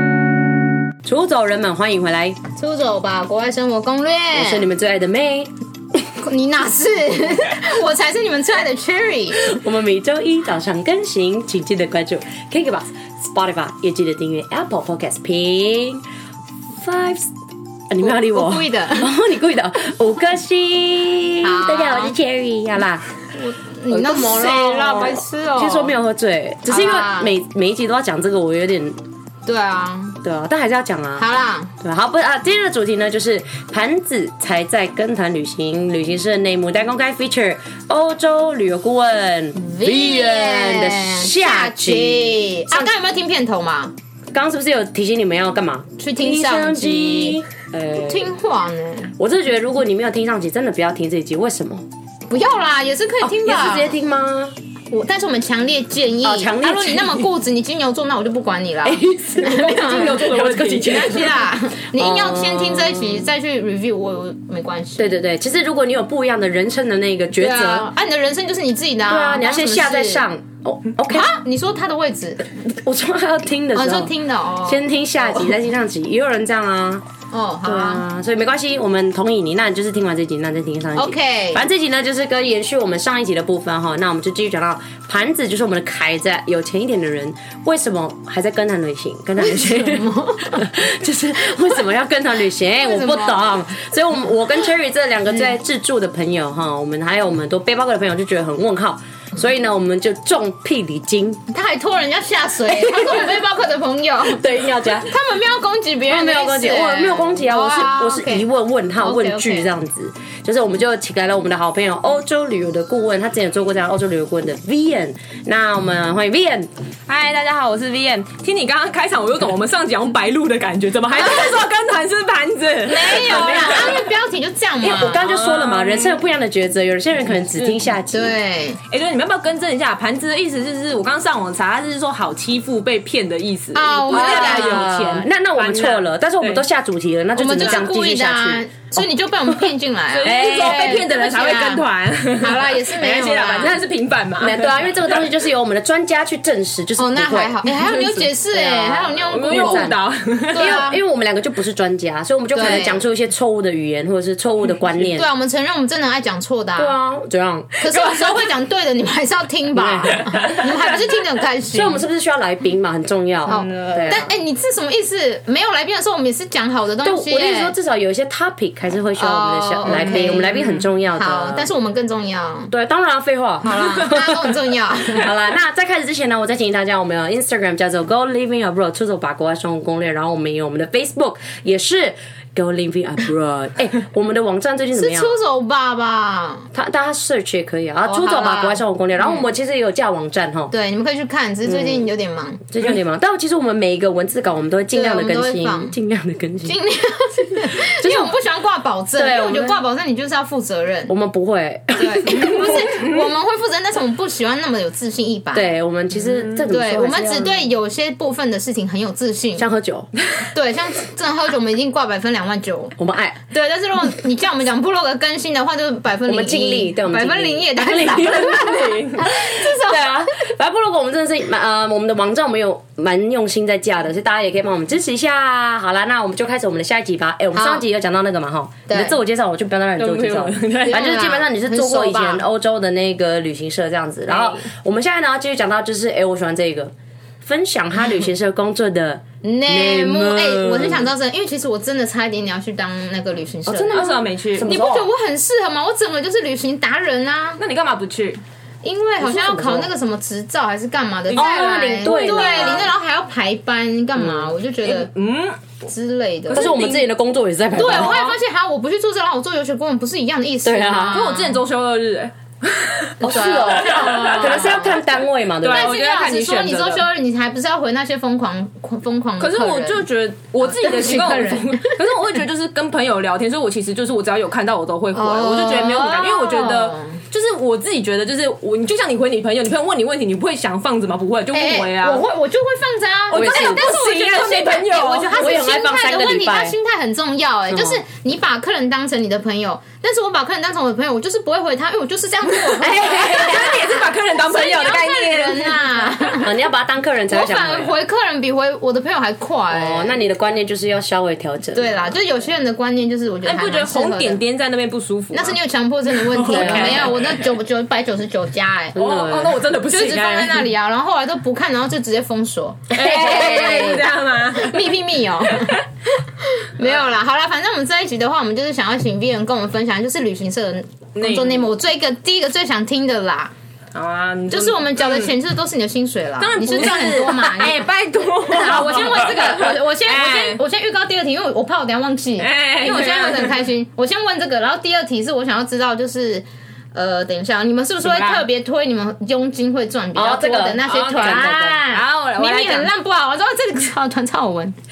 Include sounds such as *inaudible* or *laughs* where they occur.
出走人们，欢迎回来，出走吧，国外生活攻略。我是你们最爱的妹。 *laughs* 你哪是？ *laughs* 我才是你们最爱的 Cherry。我们每周一早上更新，请记得关注 KKBox、Spotify，也记得订阅 Apple Podcast 评 Five。啊你们要理我？我故意的 *laughs* 哦，你故意的，五颗星。好大家好，我是 Cherry，好啦。你那么谁啦，白痴哦、听说没有喝醉，只是因为好啦每每一集都要讲这个，我有点对啊，对啊，但还是要讲啊。好啦，对，好不啊，今天的主题呢就是盘子才在跟团旅行，旅行社内幕大公开 feature 欧洲旅游顾问 Vian 的下集。集啊，刚刚有没有听片头嘛？刚刚是不是有提醒你们要干嘛？去听上集。呃，听话呢？我真的觉得，如果你没有听上集，真的不要听这一集。为什么？哦不要啦，也是可以听也的。是直接听 *laughs* 吗？我，但是我们强烈建议。哦强烈啊如果你建议那么固执，你金牛座，那我就不管你啦。是金牛座的问 *laughs* 题哦没关系啦，你硬要先听这一集再去 review，我我没关系。对对对，其实如果你有不一样的人生的那个抉对择啊，，啊，你的人生就是你自己的、啊。对啊，你要先下再关上。哦我，OK，什么事啊。你说他的位置，我说要听的哦，你时说候，听的哦。先听下集再听上集，也有人这样啊。哦，好对啊。啊，所以没关系，我们同意你。那你就是听完这集，那再听上一集。 OK 反正这集呢，就是跟延续我们上一集的部分哈。那我们就继续讲到盘子，就是我们的凯子，有钱一点的人为什么还在跟团旅行？跟团旅行， *laughs* 就是为什么要跟团旅 *laughs* 行？哎我什么不懂。所以，我们我跟 Cherry 这两个在自助的朋友 *laughs* 哈，我们还有我们很多背包客的朋友就觉得很问号。所以呢，我们就重屁礼金，他还拖人家下水，他是我背包客的朋友，对，一定要加。他们没有攻击别他人的没意思，有攻击，我没有攻击啊，我是、我是疑问。问、问号、 OK，OK 问句这样子。就是我们就请来了我们的好朋友欧洲旅游的顾问，他之前有做过这样欧洲旅游顾问的 Vian，那我们欢迎 Vian。嗨，大家好，我是 Vian。听你刚刚开场，我有种我们上讲白鹿的感觉，*laughs* 怎么还在说跟团是盘子？没有啦，他们标题就这样嘛。我刚刚就说了嘛，人生有不一样的抉择，有些人可能只听下集。对，哎、对，你们要不要更正一下？盘子的意思就是，我刚上网查，它是说好欺负、被骗的意思。啊不是我知道代表有啊钱。那那我们错了，但是我们对都下主题了，那就我只们就能这是样继故续意的下啊去。，所以你就被我们骗进来啊。就是说被骗的人才会对跟团。好啦，也是没没关有系啦，啦反正它是平反嘛。那对啊，因为这个东西就是由我们的专家去证实，就是哦，那不会啊还好，哎，还有你有解 *laughs* 释哎，还有你用 *laughs* 我有误导。 *laughs* 对啊因为因为我们两个就不是专家，所以我们就可能对讲出一些错误的语言或者是错误的观念。对啊，我们承认我们真的很爱讲错的、啊。对对，啊，怎样？可是有时候会讲对的，你们还是要听 *laughs* 吧，你们还不是听得很开心。所以我们是不是需要来宾嘛？很重要。对啊。嗯但哎、你是什么意思？没有来宾的时候，我们也是讲好的但东我西耶、哎的意思说，至少有一些 topic 还是会需要我们的小哦来宾 OK 我们来宾很重要的。好，但是是我们更重要。对，当然啊废话。好好 *laughs* 啦，大家都很重要。好啦，那在开始之前呢，我再提醒大家，我们有 Instagram 叫做 Go Living Abroad，出走吧国外生活攻略，然后我们也有我们的 Facebook，也是 Go Living *laughs* Abroad。哎、我们的网站最近怎么样？出走吧吧，他大家 search 也可以啊，啊出走好吧啦嗯国外生活攻略。然后我们其实也有架网站哈，对，你们可以去看，只是最嗯近有点忙，最近有点忙，但其实我们每一个文字稿我们都会尽量的对我更们都会新，放尽量的更新。 *laughs* 尽量，因为我不喜欢挂保证，因对为我觉我得们挂保证你就是要负责任我。们不会，对，不是我们会负责任，但是我们不喜欢那么有自信一把。。 *laughs* 对我们其实嗯这怎么对，说我还们是要只对有些部分的事情很有自信，像 *laughs* 喝酒，对，像正喝酒，我们已经挂百分两万九，我们爱，对。但是如果你叫我们讲部落格更新的话，就是百分我零们尽力，对，我们百尽分力零也 *laughs* 百太分零少 *laughs* 也了，零。至少对啊，反正部落格我们真的是蛮呃，我们的网站我们有蛮用心在架的，所以大家也可以帮我们支持一下。好啦，那我们就开始我们的下一集吧。哎，我们好上集有讲到那个嘛哈，你的对自我介绍我就不要再让你自我介绍 *laughs* 了，都没有对反正就是基本上你是做过以前很熟吧欧洲的那个旅行社这样子。然后我们现在呢要继续讲到就是，哎，我喜欢这个分享他旅行社工作嗯的内幕内幕哎，我是想到这个，因为其实我真的差一点点要去当那个旅行社，哦真的吗为什么没去？啊什么你不觉得我很适合吗？我整个就是旅行达人啊，那你干嘛不去？因为好像要考你是怎么说那个什么执照还是干嘛的，哦再来领队对嘛领队，然后还要排班干嘛？我就觉得嗯，之类的。可是我们自己的工作也是在排对，班我还发现，哈，我不去做这，然后我做游学顾问，不是一样的意思吗？对啊因为我之前周休二日、哎哦是哦，可能是要看单位嘛，对不对对？但是我觉得老看实你说，选你择周休的日，你还不是要回那些疯狂疯狂的可客是人？我就觉得我自己的习惯，客我人不可是我会觉得就是跟朋友聊天，所以我其实就是我只要有看到我都会回，哦我就觉得没有什么感觉，因为我觉得就是我自己觉得就是我，你就像你回你朋友，你朋友问你问题，你不会想放着吗？不会，就不哎，回啊。我会，我就会放着啊。我但也是但是我不行觉啊得没朋友哎我觉得他我也是很爱心放态三的个问礼题，拜他心态很重要。哎，就是你把客人当成你的朋友，但是我把客人当成我的朋友，我就是不会回他，因为我就是这样子。我哎就是你也是把客人当朋友不的要概看念。人呐、啊， *laughs* 啊，你要把他当客人才我会想反而回来。回客人比回我的朋友还快、欸。哦，那你的观念就是要稍微调整。对啦，就有些人的观念就是，我哎觉得那你不觉还得蛮适合的红点点在那边不舒服吗？那是你有强迫症的问题，啊 OK 没有我那九九百九十九加哎、哦哦，那我真的不就行一直放在那里，里 *laughs* 啊，然后后来都不看，然后就直接封锁，哎你知道吗？密密密 *laughs* 哦，没有啦，好啦，反正我们这一集的话，我们就是想要请 B 人跟我们分享，就是旅行社的工作嗯内幕。我最一个第一个最想听的啦，好啊，你就是我们缴的钱，就是都是你的薪水啦，当当然你不是是赚很多嘛，你 *laughs* 哎，拜托， *laughs* 好，我先问这 *laughs* 个，我我先我哎先我先预告第二题，因为我怕我等一下忘记，哎因为我现在有点很开心。我先问这个，然后第二题是我想要知道，就是呃，等一下，你们是不是会怎么啦特别推你们佣金会赚比较哦这多个的那些哦团对对对啊？好我来我明来明讲很烂不好，我说这个超团超好闻。